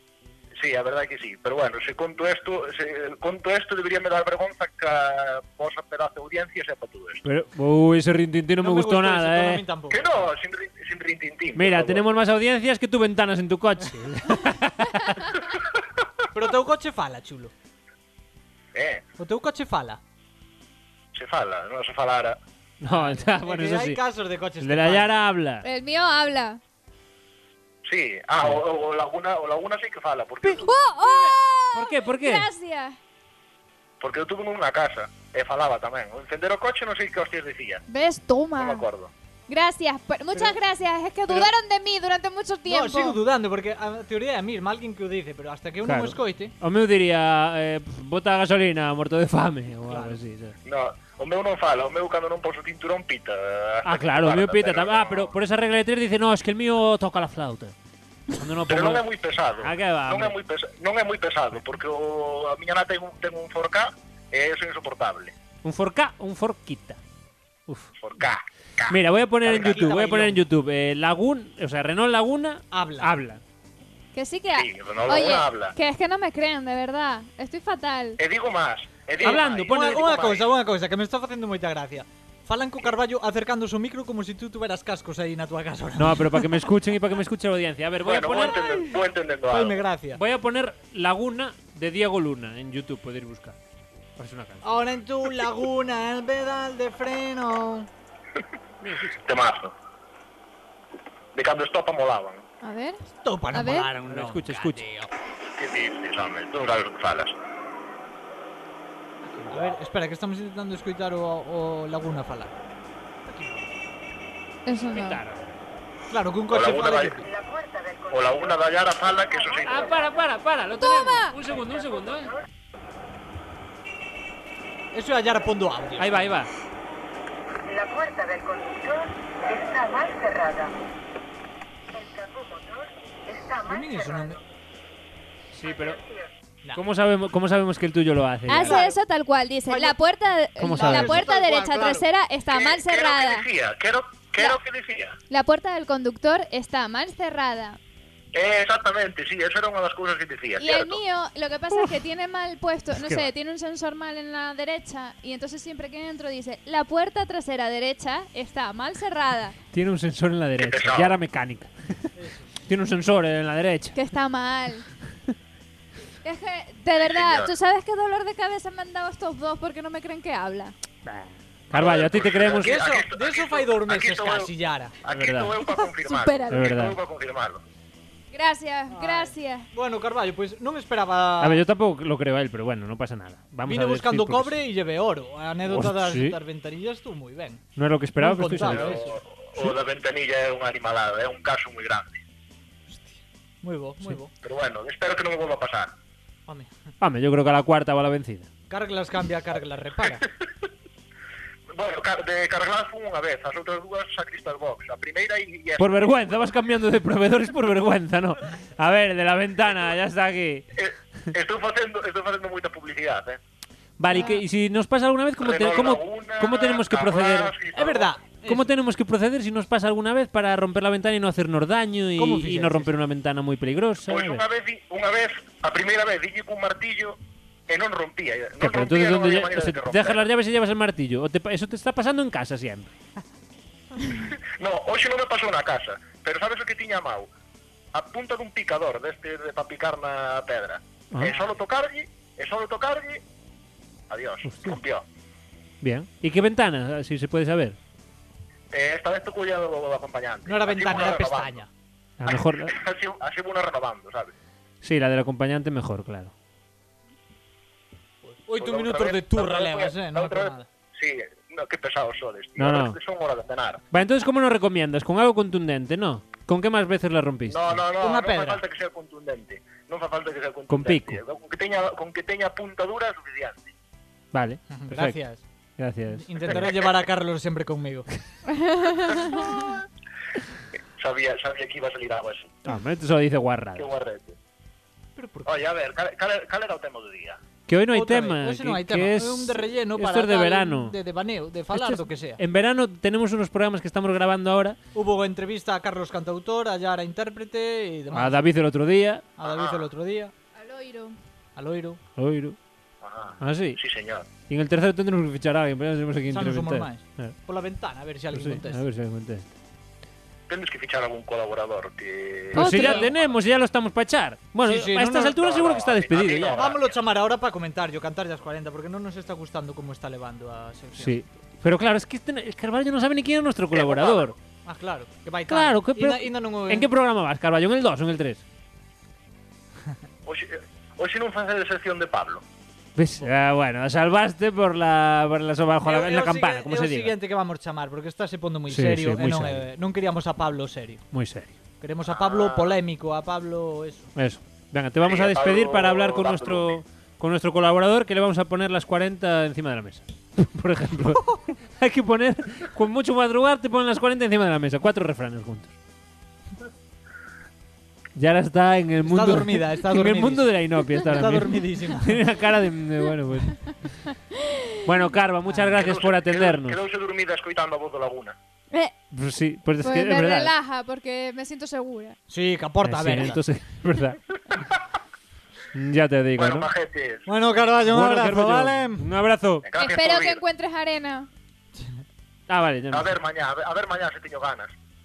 Sí, a verdade que sí. Pero bueno, se conto esto, se conto esto deberíame dar vergonza que a vosa pedazo de audiencia sepa todo esto. Pero, uy, ese rintintín no, me eso, gustó, nada, pero a eh. mí tampoco. Que no, sin, rin- sin rintintín. por Mira, favor. tenemos más audiencias que tú ventanas en tu coche. Pero o teu coche fala, chulo. Eh, O teu coche fala. se fala, non se falara. no, ya, Ah, É bueno, que eso hai sí. casos de coches El que de la falan. Yara habla. El mío habla. Sí, ah, o, o, o Laguna, o Laguna sí que fala, porque, ¡Oh, oh! ¿Por qué? ¿Por qué? Gracias. porque eu tuve nunha casa e falaba tamén. O encender o coche non sei que hostias dicía, ¿Ves? non Ah. Toma. me acuerdo. Gracias, per- muchas gracias. Es que dudaron de mí durante mucho No, tiempo. sigo dudando, porque a teoría é a mesma, alguén que o dice, pero hasta que uno Claro. claro. escoite... O me diría, eh, bota gasolina, muerto de fame o Claro. algo así. ¿sabes? No, o meu non fala, o meu cando non poso cinturón pita. eh, Ah, claro, o mío pita tamén. Ah, pero non- por esa regla de tres dice, no, es que el mío toca la flauta. Cando non o Pero non pongo- é moi pesado. Ah, que va, non, hombre. é moi pesa non é moi pesado, porque o, a miña nana ten un, ten un 4K e eso é insoportable. Un forca, un forquita. Uf. 4K. K. Mira, voy a poner en Forquita YouTube, voy a poner en bailón. YouTube eh, Lagun, o sea, Renault Laguna Habla. habla. Que sí que. Sí, pero no lo Oye, uno habla. que es que no me creen, de verdad. Estoy fatal. E digo máis. E digo Hablando, máis, pone- e Unha, digo unha máis. cousa, unha cousa, que me está facendo moita gracia. Falan co Carballo acercándose ao micro como se si tú tuveras cascos aí na tua casa. ahora. No, pero para que me escuchen y para que me escuche la audiencia. A ver, voy a Bueno, vou poner entendendo, vou entendendo Faime algo. gracia. voy a poner Laguna de Diego Luna en YouTube, podéis buscar. Parece una canción. Ahora en tu laguna, el pedal de Eh. freno. Temazo. De cando estopa molaban. A ver. Topa, A no ver. molaron, no. Escucha, escucha. Ah, Que dices, home? Tú non sabes o que falas. A ver, espera, que estamos intentando escoitar o, o laguna falar. Eso no. Guitarra. Claro, que un O coche Laguna fala... da, o Laguna da Yara fala que eso sí. Ah, para, para, para, lo tenemos. Toma. Un segundo, un segundo, eh. Eso é hallar pondo audio. Ahí va, ahí va. La puerta del conductor está mal cerrada. El capó motor está A mal mí eso non... cerrado. me- Sí, pero Nah. ¿Cómo sabemos cómo sabemos que el tuyo lo hace? Hace Claro. eso tal cual, dice. Oye, La puerta, ¿cómo la sabes? puerta Tal cual, derecha claro. trasera está Que- mal cerrada. Que era o que dicía, que era, que era o que dicía. La puerta del conductor está mal cerrada. Eh, exactamente, sí, eso era una das cousas que dicía, Y el certo. mío, lo que pasa es que tiene mal puesto, no que sé, va. tiene un sensor mal en la derecha y entonces siempre que entro dice, la puerta trasera derecha está mal cerrada, Tiene un sensor en la derecha. pesado. Ya era mecánica. Tiene un sensor en la derecha. que está mal. Es que, de verdad, señor. ¿tú sabes qué dolor de cabeza me han dado estos dos porque no me creen que habla? Carvalho, a ti te creemos. De Aquí- eso, aquí esto- de eso aquí fai esto- dous aquí meses esto casi, Yara. Aquí verdad. estou eu para confirmarlo. Supéralo. É verdade. Estou eu para confirmarlo. Gracias, gracias. Bueno, Carvalho, pues non esperaba... A ver, yo tampoco lo creo a él, pero bueno, no pasa nada. Vamos Vine a decir buscando por qué sí. cobre e llevé oro. A anécdota Hostia, das, sí. das ventanillas estuvo moi ben. No es lo que esperaba, Non pero estoy contaba seguro. eso. O, o da ventanilla é unha animalada, é un caso moi grande. Moi bo, moi Sí. bo. Pero bueno, espero que non me volva a pasar. Home, Hombre, yo creo que a la cuarta va la vencida. Carglas cambia, Carglas repara. Bueno, car- de cargladas fun unha vez, as outras dúas sacristas box. A primeira e e esta. Por vergüenza, vas cambiando de proveedores por vergüenza, ¿no? A ver, de la ventana, ya está aquí. Eh, Estou facendo, estou facendo moita publicidade, eh. Vale, ¿y, qué- y si nos pasa alguna vez, ¿cómo, te- Renault cómo- Laguna, cómo tenemos que proceder? Carglass, Cristal É verdad. ¿Cómo tenemos que proceder si nos pasa alguna vez para romper la ventana y no hacernos daño y, ¿Cómo y fixeches? no romper una ventana muy peligrosa? A Pois ver. unha Pues vez, di- unha vez, a primeira vez dille cun martillo e non rompía, non Que, pero entonces, rompía, non ¿dónde había lle- o maneira sea, de que te dejas rompera. las llaves y llevas el martillo? ¿O te pa- eso te está pasando en casa siempre? No, hoxe non me pasou na casa, pero sabes o que tiña a mau? A punta dun picador deste de pa picar na pedra. Ah. E solo tocarlle, e solo tocarlle, adiós, Hostia. rompió. Bien. ¿Y qué ventana, si se puede saber? Eh, esta vez tocou ya do, do acompañante. Non era Así ventana, funa era renovando. pestaña. A lo mejor... Así, así una renovando, sabes? Sí, la del acompañante mejor, claro. Oito Pois outra minutos vez- de tú outra vez- relevas, eh? Non é outra por vez- nada. Sí, no, que pesados soles, tío. No, no. Son hora de cenar. Vale, entonces, ¿cómo nos recomiendas? ¿Con algo contundente, no? ¿Con qué más veces la rompiste? No, no, no, Unha non pedra. fai falta que sea contundente. Non fai falta que sea contundente. Con pico. Con que teña, con que teña punta dura é suficiente. Vale, perfecto. Gracias. Gracias. Intentaré llevar a Carlos siempre conmigo. Sabía, sabía que iba a salir algo así. Ah, hombre, esto solo dice Que guarrada. guarrete. Pero por Oye, a ver, cal, cal, cal era o tema do día? Que hoy no hay Outra tema. vez, hoxe que, non hai que tema. es, É un de relleno esto para es de tal, verano. De devaneo, de falar do Esto es- em- que sea. En verano tenemos unos programas que estamos grabando ahora. Hubo entrevista a Carlos Cantautor, a Yara Intérprete y A demás. David el otro día. A David el otro día, Aloiro. a Loiro. Oiro. Ah, Ah, sí. sí, señor. Y en el tercero tendremos que fichar a alguien, pero ya tenemos aquí Xa non somos máis. Claro. Por la ventana, a ver si alguien Eh. Pues Pues sí, contesta. a ver si alguien contesta. Tendes que fichar algún colaborador que... Pues si Otro. ya tenemos, ya lo estamos para echar. Bueno, Sí, sí, a no, estas no, alturas no, seguro no, que está a mí- a despedido mí ya. no. Vámonos a chamar ahora para comentar, yo cantar las 40, porque no nos está gustando cómo está levando a sección. Sí. Pero claro, es que este, el Carvalho no sabe ni quién es nuestro colaborador. Ah, Eh, claro, que vai tarde. Claro, que, Inda- pero- inda non o- ¿en qué programa vas, Carvalho? ¿En el 2 o en el 3? Hoxe, hoxe non facer sección de Pablo. ¿Ves? Ah, bueno, la salvaste por la, por la sopa bajo É o- la, en é o la campana, sigue- como é se o diga. siguiente que vamos chamar, porque está se pondo moi Sí, serio, e sí, moi non, serio. é- non queríamos a Pablo serio. Muy serio. Queremos a Ah. Pablo polémico, a Pablo eso. Eso. Venga, te vamos Sí, a a despedir Pablo para hablar con Lázaro. nuestro, con nuestro colaborador que le vamos a poner las 40 encima de la mesa. Por ejemplo, hay que poner, con mucho madrugar, te ponen las 40 encima de la mesa. Cuatro refranes juntos. Y ahora está en el mundo. dormida, está En el dormidísima. mundo de la inopia. Está, Está ahora mismo. dormidísimo. Tiene una cara de. de- bueno, pues. Bueno, Carva, Ah, muchas gracias Quedouse- por atendernos. Quedouse dormida escoitando a voz do Laguna. Eh, Pues sí, pues es pues que es me verdad. relaja porque me siento segura. Sí, que aporta, a Eh, Sí, ver. entonces, es verdad. Ya te digo, Bueno, ¿no? majetes, Bueno, Carvalho, un Bueno, abrazo, Carballo, ¿vale? Un abrazo. gracias Espero por que vir. encuentres arena. Ah, vale. ya no. A ver mañá, a ver- a ver mañá se teño ganas.